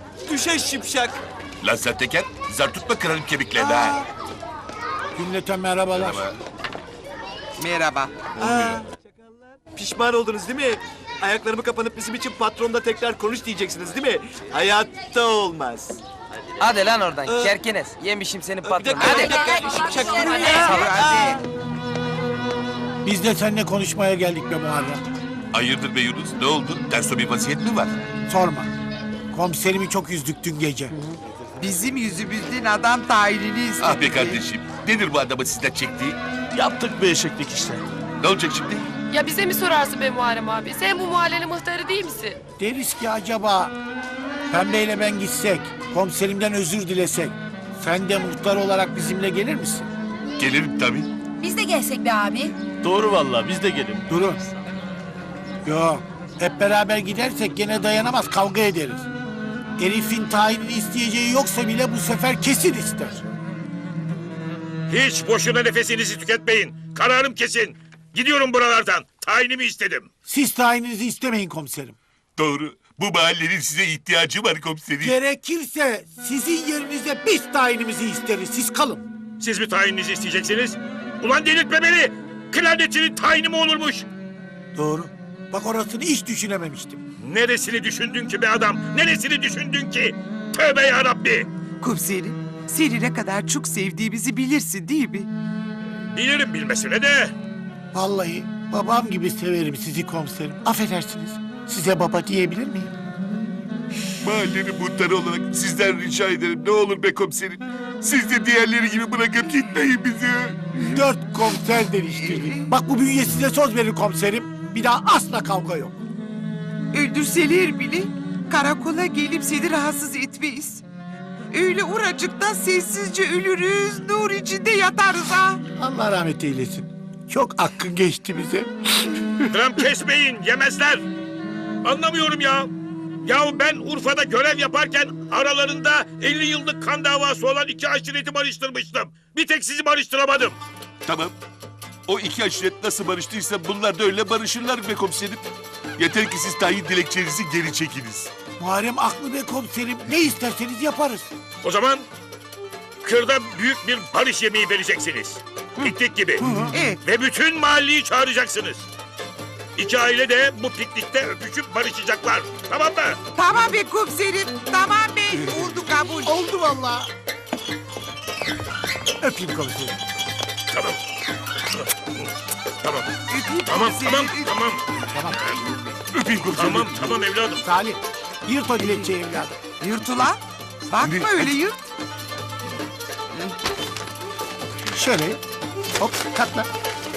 Yaşa şipşak. Lan sen teker, zar tutma kırarım kemiklerini ha. Merhabalar. Merhaba. Pişman oldunuz değil mi? Ayaklarımı kapanıp bizim için patronda tekrar konuş diyeceksiniz değil mi? Hayatta olmaz. Hadi lan oradan kerkenes. Yemişim senin Bir patronu. dakika, Hadi. dakika. Şipşak dur ya. hadi. Biz de seninle konuşmaya geldik be Muharrem. Hayırdır be Yunus, ne oldu? Terso bir vaziyet mi var? Sorma. Komiserimi çok üzdük dün gece. Bizim yüzümüzden adam tayinini istedi. Ah be kardeşim, nedir bu adamın sizden çektiği? Yaptık bir eşeklik işte. Ne olacak şimdi? Ya bize mi sorarsın be Muharrem abi? Sen bu mahallenin muhtarı değil misin? Deriz ki acaba Pembe ile ben gitsek, komiserimden özür dilesek. Sen de muhtar olarak bizimle gelir misin? Gelirim tabii. Biz de gelsek be abi. Doğru vallahi biz de gelin. Durun. Yo, hep beraber gidersek gene dayanamaz kavga ederiz. Herifin tayinini isteyeceği yoksa bile bu sefer kesin ister. Hiç boşuna nefesinizi tüketmeyin. Kararım kesin. Gidiyorum buralardan. Tayinimi istedim. Siz tayininizi istemeyin komiserim. Doğru. Bu mahallenin size ihtiyacı var komiserim. Gerekirse sizin yerinize biz tayinimizi isteriz. Siz kalın. Siz mi tayininizi isteyeceksiniz? Ulan delirtme beni. Klarnetçinin tayini mi olurmuş? Doğru. Bak orasını hiç düşünememiştim. Neresini düşündün ki be adam? Neresini düşündün ki? Tövbe ya Rabbi. Komiserim, seni ne kadar çok sevdiğimizi bilirsin değil mi? Bilirim bilmesine de. Vallahi babam gibi severim sizi komiserim. Affedersiniz. Size baba diyebilir miyim? Mahallenin muhtarı olarak sizden rica ederim. Ne olur be komiserim. Siz de diğerleri gibi bırakıp gitmeyin bizi. Dört komiser değiştirdik. Bak bu bünye size söz verir komiserim. Bir daha asla kavga yok. Öldürseler bile karakola gelip seni rahatsız etmeyiz. Öyle oracıkta sessizce ölürüz, nur içinde yatarız ha. Allah rahmet eylesin. Çok hakkın geçti bize. Dram kesmeyin yemezler. Anlamıyorum ya. Ya ben Urfa'da görev yaparken aralarında 50 yıllık kan davası olan iki aşireti barıştırmıştım. Bir tek sizi barıştıramadım. Tamam. O iki aşiret nasıl barıştıysa bunlar da öyle barışırlar be komiserim. Yeter ki siz tayin dilekçenizi geri çekiniz. Muharrem aklı be komiserim. Ne isterseniz yaparız. O zaman kırda büyük bir barış yemeği vereceksiniz. Piknik gibi. Evet, Ve bütün mahalleyi çağıracaksınız. İki aile de bu piknikte öpüşüp barışacaklar. Tamam mı? tamam be komiserim, tamam be. Oldu kabul. Oldu vallahi. Öpeyim komiserim. Tamam. Tamam. Öpeyim Tamam, komiserim, tamam, tamam. Tamam. Öpeyim komiserim. Tamam, tamam evladım. Salih. Yırt o dilekçeyi evladım. Yırt ulan. Bakma öyle yırt. Şöyle. Hop katla.